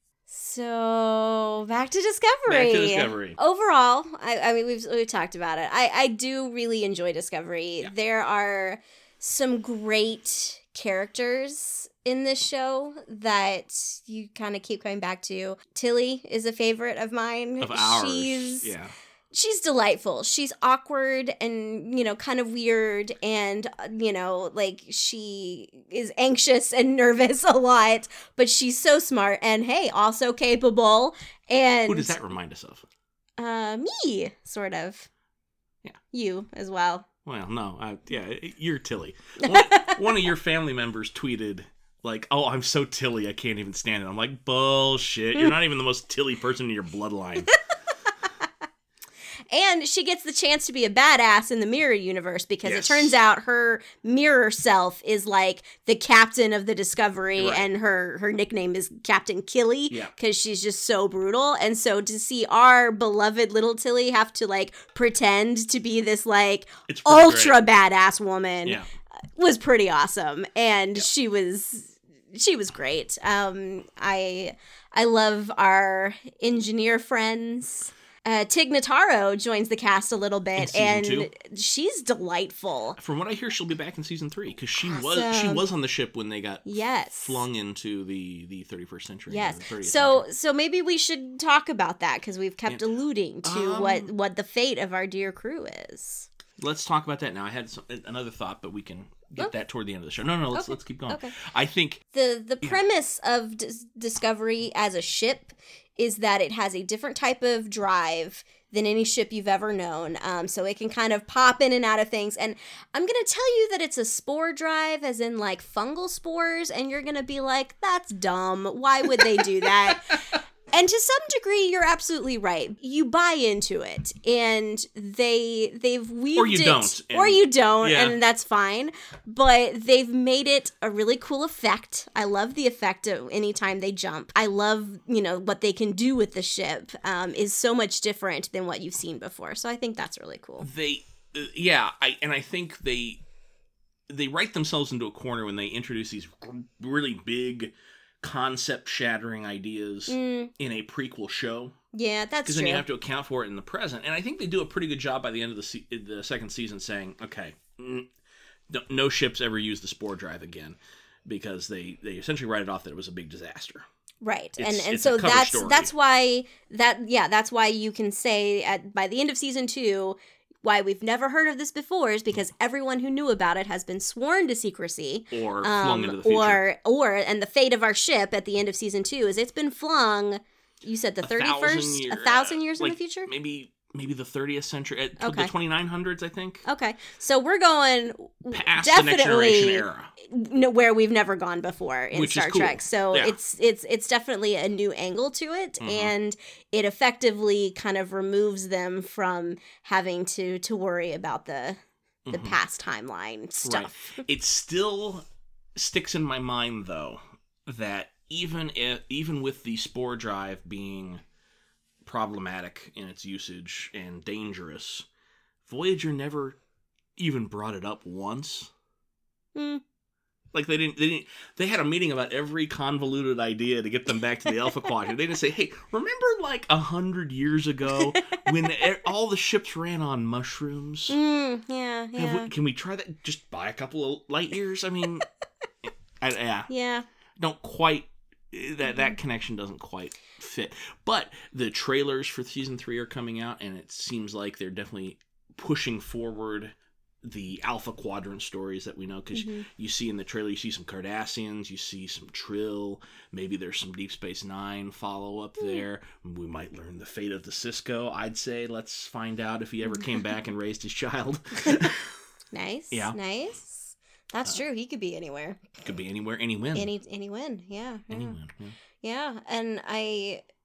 so back to Back discovery to Discovery. overall i, I mean we've, we've talked about it I, I do really enjoy discovery Yeah. there are some great characters in this show that you kind of keep coming back to tilly is a favorite of mine Of ours. she's yeah. she's delightful she's awkward and you know kind of weird and uh, you know like she is anxious and nervous a lot but she's so smart and hey also capable and Who does that remind us of? uh, me, sort of. Yeah. You as well. Well, no. I, yeah, you're Tilly. One, one of your family members tweeted, like, oh, I'm so Tilly, I can't even stand it. I'm like, bullshit. You're not even the most Tilly person in your bloodline. And she gets the chance to be a badass in the mirror universe because Yes. it turns out her mirror self is like the captain of the Discovery, Right. and her her nickname is Captain Killy Yeah. because she's just so brutal. And so to see our beloved little Tilly have to like pretend to be this like It's pretty great. ultra badass woman Yeah. was pretty awesome and she was she was great um i i love our engineer friends uh tig notaro joins the cast a little bit In and season she's delightful From what I hear, she'll be back in season three because she was she Awesome. was on the ship when they got yes flung into the the 31st century. or yes the 30th so century. so maybe we should talk about that because we've kept alluding to what Um, what the fate of our dear crew is let's talk about that now. I had some, another thought, but we can get Oh. that toward the end of the show. No, no, let's Okay. let's keep going. Okay. I think the the premise of dis- discovery as a ship is that it has a different type of drive than any ship you've ever known um, so it can kind of pop in and out of things and i'm gonna tell you that it's a spore drive as in like fungal spores and you're gonna be like that's dumb why would they do that and to some degree you're absolutely right you buy into it and they they've weaved Or you it- don't, or and- you don't Yeah. and that's fine but they've made it a really cool effect i love the effect of anytime they jump i love you know what they can do with the ship um, is so much different than what you've seen before so i think that's really cool they uh, yeah i and i think they they write themselves into a corner when they introduce these really big concept shattering ideas Mm, in a prequel show yeah that's because true then you have to account for it in the present and i think they do a pretty good job by the end of the se- the second season saying okay mm, no, no ships ever use the spore drive again because they they essentially write it off that it was a big disaster right and It's- and it's a so cover that's story. that's why that yeah that's why you can say at by the end of season two why we've never heard of this before is because everyone who knew about it has been sworn to secrecy or um, flung into the future or or and the fate of our ship at the end of season two is it's been flung you said the A thousand 31st year- uh, a thousand years in like, the future maybe maybe the 30th century at tw- Okay. Oh, the 2900s i think okay so we're going past the next generation definitely era n- where we've never gone before in Which is star cool. trek so Yeah. it's it's it's definitely a new angle to it Mhm. and it effectively kind of removes them from having to to worry about the the Mhm. past timeline stuff it still sticks in my mind though that even if even with the spore drive being problematic in its usage and dangerous voyager never even brought it up once Hmm. Like they didn't, they didn't. They had a meeting about every convoluted idea to get them back to the Alpha Quadrant. They didn't say, "Hey, remember like a hundred years ago when e- all the ships ran on mushrooms? Mm, yeah, Have we- yeah, can we try that? Just buy a couple of light years. I mean, I, yeah, yeah. don't quite that that connection doesn't quite fit. But the trailers for season three are coming out, and it seems like they're definitely pushing forward the Alpha Quadrant stories that we know because Mhm. you see in the trailer you see some Cardassians, you see some Trill, maybe there's some Deep Space Nine follow up there. We might learn the fate of the Cisco. I'd say let's find out if he ever came back and raised his child. Nice. Yeah. Uh, Nice. That's true. He could be anywhere. Could be anywhere, any win, Any any win. Yeah. yeah. any win. yeah. Yeah, and I